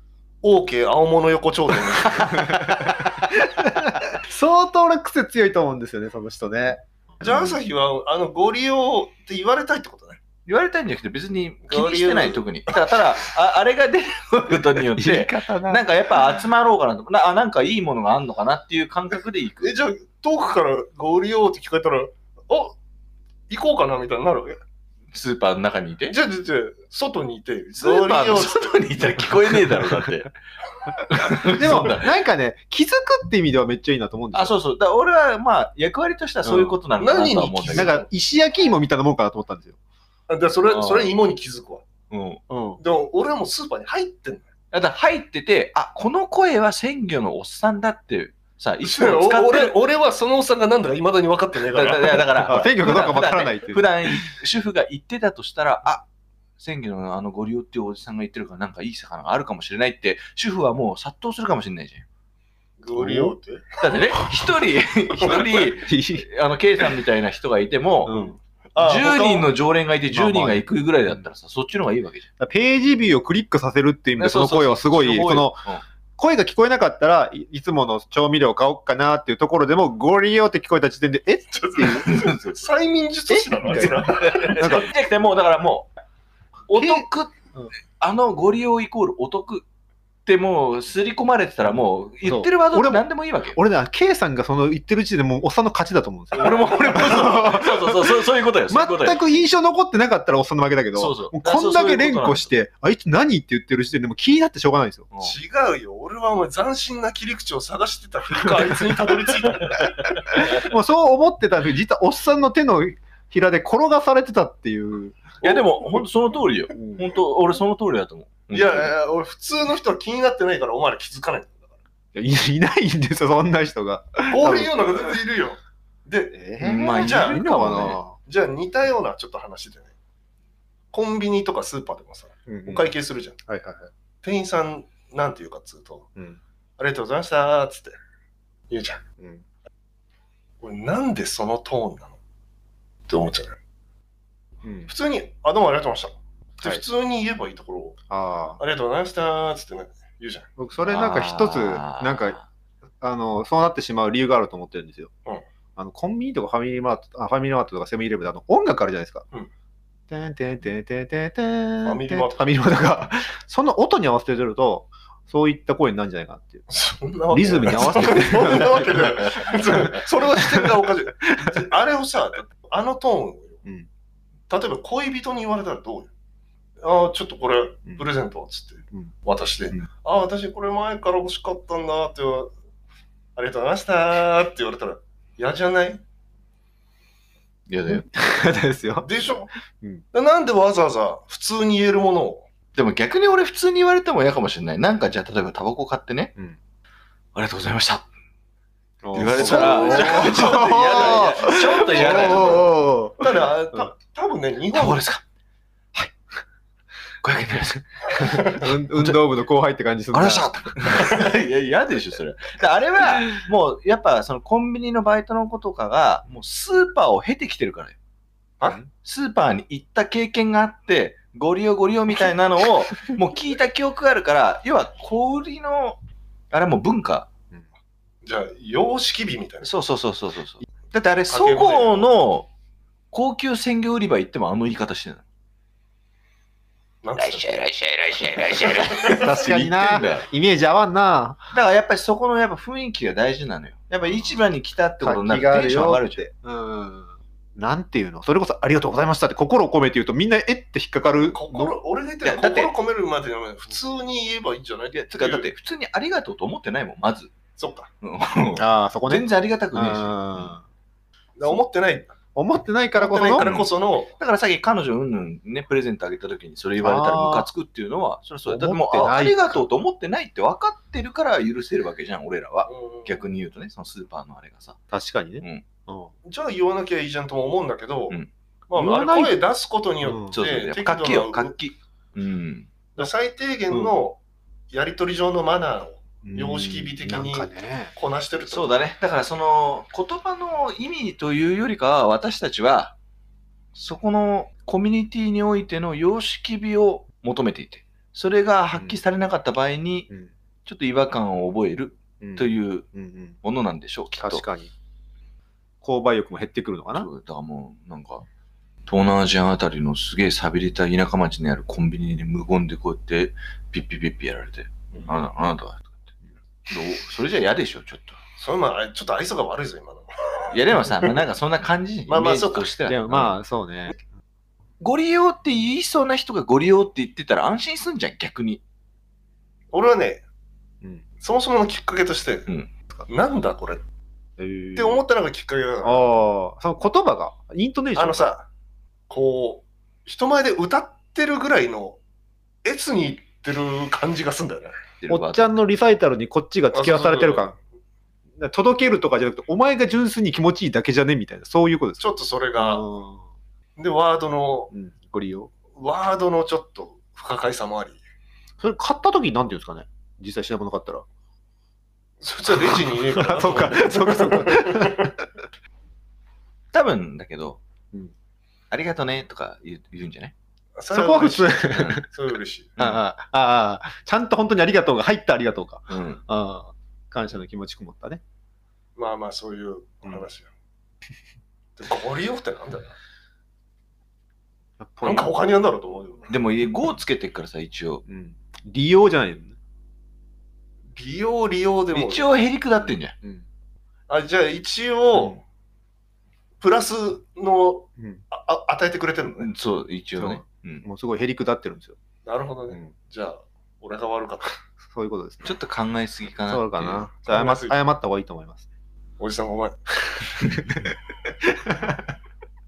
OK 青物横丁 店相当俺癖強いと思うんですよね、その人ね。じゃあ朝日は、あの、ご利用って言われたいってことね。言われたいんじゃなくて別に気にしてない特に。ただ、ただああれが出ることによっ言いて、方な。なんかやっぱ集まろうかなとな、あなんかいいものがあんのかなっていう感覚で行く。え、じゃあ、遠くからご利用って聞かれたら、あ行こうかなみたいになるわけスーパーの中にいて。じゃあ、じゃあじゃあ、外にいて、スーパーのっつって外にいたら聞こえねえだろ、だって。でも、そうだなんかね、気づくって意味ではめっちゃいいなと思うんですよ。あ、そうそう。だから俺は、まあ、役割としてはそういうことなのかなとは思うんだけなど。んか、石焼き芋みたいなもんかなと思ったんですよ。 あでそれあ、ーそれ芋に気づくわ。うん。うん。でも、俺はもうスーパーに入ってんのよ。だから入ってて、あ、この声は鮮魚のおっさんだっていう、さ、一いや緒に使っ て俺る。俺はそのおっさんが何だか未だに分かってねえかだだら。だだからあ、鮮魚かどうかわからい。ないっていう。普段、主婦が言ってたとしたら、あ、鮮魚のあのご利用っていうおじさんが言ってるから、なんかいい魚があるかもしれないって、主婦はもう殺到するかもしれないじゃん。ご利用って。だ ってね、一人、一人、あの、K さんみたいな人がいても、うん、あ10人他の常連がいて10人が行くぐらいだったらさ、そっちの方がいいわけじゃん。ページビューをクリックさせるっていう意味で、その声はすごい、その、声が聞こえなかったらい、いつもの調味料買おうかなっていうところでも、ご利用って聞こえた時点で、え 催眠術師なのあいつら。なんか、じゃなくてもう、だからもう、お得うん、あのご利用イコールお得ってもう、刷り込まれてたらもう、言ってるワードそうで何でもいいわけよ。俺な、K さんがその言ってる時点でもうおっさんの勝ちだと思うんですよ。俺も、俺も、そうそうそうそうそう、そういうことよ。そういうことよ全く印象残ってなかったらおっさんの負けだけど、そうそうもこんだけ連呼して、あいつ何って言ってる時点でもう気になってしょうがないんで すよ。う違うよ。俺はお前斬新な切り口を探してた結果、あいつにたどり 着いたんだよ。もうそう思ってたのに実はおっさんの手のひらで転がされてたっていう。んいや、でも、ほんとその通りよ。うんほんと、俺その通りだと思う。いやいやいや、俺普通の人は気になってないから、お前ら気づかないんだかいいないんですよ、そんな人が。ら。こういうような方全然いるよ。で、えまあじゃあ、いいるるかかももねな。じゃあ似たようなちょっと話でね。コンビニとかスーパーでもさ、うんお会計するじゃん。はいはいはい。店員さん、なんて言うかっつうと、うんありがとうございましたーっつって言うじゃん。うんこれなんでそのトーンなのって思っちゃう。うん普通に、あ、どうもありがとうございました。はいで普通に言えばいいところを、ああ、ありがとうございましたーっつってね、言うじゃん。僕、それなんか一つ、あーなんか、、あの、そうなってしまう理由があると思ってるんですよ。うんあの、コンビニとかファミリーマート、あファミリーマートとかセブンイレブンであの音楽あるじゃないですか。うんてんてんてんてんてんてんてん。ァミリーマートファミリーマートが、その音に合わせて出ると、そういった声になるんじゃないかなっていう。そんなわけリズムに合わせて。 そんなわけない。それは視点がおかしい。あれをさ、あのトーンをよ、うん例えば恋人に言われたらどうよああ、ちょっとこれん、プレゼントっつって、うん渡して、うんああ、私これ前から欲しかったんだって言わ、ありがとうございましたって言われたら、嫌じゃないいやだよ。ですよ。でしょ、うんでなんでわざわざ普通に言えるものを、でも逆に俺普通に言われても嫌かもしれない。なんかじゃあ例えばタバコ買ってね、うんありがとうございましたって言言われたら、そうちょちょっと嫌だよ。ちょっと嫌だよ。ただ、た多分ね、日タバコ本ですかはい。500円になりますか運運動部の後輩って感じするなありました いや、嫌でしょ、それ。であれは、もう、やっぱ、そのコンビニのバイトの子とかが、もうスーパーを経てきてるからよあ。スーパーに行った経験があって、ご利用ご利用みたいな のを、もう聞いた記憶があるから、要は小売りの、あれもう文化。じゃあ、様式美みたいな。そうそうそうそうそうそう。だってあれ、そごうの高級鮮魚売り場行ってもあの言い方してない。なんつらっったしゃいらっしゃいらっしゃい らっしゃいらっしゃい。確かにな。イメージ合わんな。だからやっぱりそこのやっぱ雰囲気が大事なのよ。やっぱ市場に来たってことになるとテンション上がるじゃん。うん。なんていうのそれこそありがとうございましたって心を込めて言うとみんなえって引っかかる。心俺が言っていやだってる心込めるまでじゃない普通に言えばいいんじゃないいや、つうか、だって、普通にありがとうと思ってないもん、まず。そっかうんああ、そこね全。然ありがたくうねえし。ん思ってない思ってないからこそ思ってないからのこそのだからさっき彼女うんぬんね、プレゼントあげた時にそれ言われたらあームカつくっていうのは、それはそうだ。だって思もってうないあ、ありがとうと思ってないって分かってるから許せるわけじゃん、俺らは。逆にに言うとね、そのスーパーのあれがさ。確かにね。うんじゃあ言わなきゃいいじゃんとも思うんだけど、うんまあまあ、言わない声出すことによって、そうそう。やっぱ適活気度よ、な活気。うん。最低限のやり取り上のマナーを様式美的になんかね。こなしてるそうだだね。だからその言葉の意味というよりかは、私たちは、そこのコミュニティにおいての様式美を求めていて、それが発揮されなかった場合に、ちょっと違和感を覚えるとういううん。ものなんでしょう、きっと。確かに。購買欲も減ってくるのかなそうだからもう、なんか、東南アジアあたりのすげえ寂れた田舎町にあるコンビニに無言でこうやって、ピッピピッピやられて、あなた、あなたは、とかってどうそれじゃ嫌でしょ、ちょっと。それまあちょっと愛想が悪いぞ今のいや、でもさ、まあなんかそんな感じ、まあまあイメージとしてはでもあ、まあ、そうね。ご利用って言いそうな人がご利用って言ってたら安心すんじゃん、逆に。俺はねうんそもそものきっかけとして、んなんだこれっって思ったのがきっかけだからああ、その言葉が、イントネーションがあの、さ、こう、人前で歌ってるぐらいの、エツにいってる感じがすんだよね。おっちゃん。んのリサイタルにこっちが付き合わされてる感。だから届けるとかじゃなくて、お前が純粋に気持ちいいだけじゃねみたいな、そういうことですちょっとそれか。が、で、ワードの、うん、ご利用。ワードのちょっと不可解さもあり、それ買った時になんていうんですかね実際品物買ったら。 そっちはレジにいねえからなと思って。そうか、そうか。多分だけど、うんありがとねとか言う言うんじゃない、 そそこは普通。れあ嬉しいうんそれは嬉しい。あ、ああ、ちゃんと本当にありがとうが入ったありがとうか。うん、ああ、感謝の気持ちこもったね。まあまあ、そういうお話よ。でご利用ってなんだよ。なんか他にあんだろうと思うよ。でも、5つけてっからさ、一応。うん。利用じゃないよね。利用、利用でも。一。応、へりくだってんじゃん。うん。あ、じゃあ一応、プラスの、うん。ああ与えてくれてるのね。そう、一応ね。うんもうすごいへりくだってるんですよ。なるほどね。ん。じゃあ、俺が悪かった。そういうことですね。ちょっと考えすぎかなっていそうかな。謝っ謝った方がいいと思います。おじさん お前。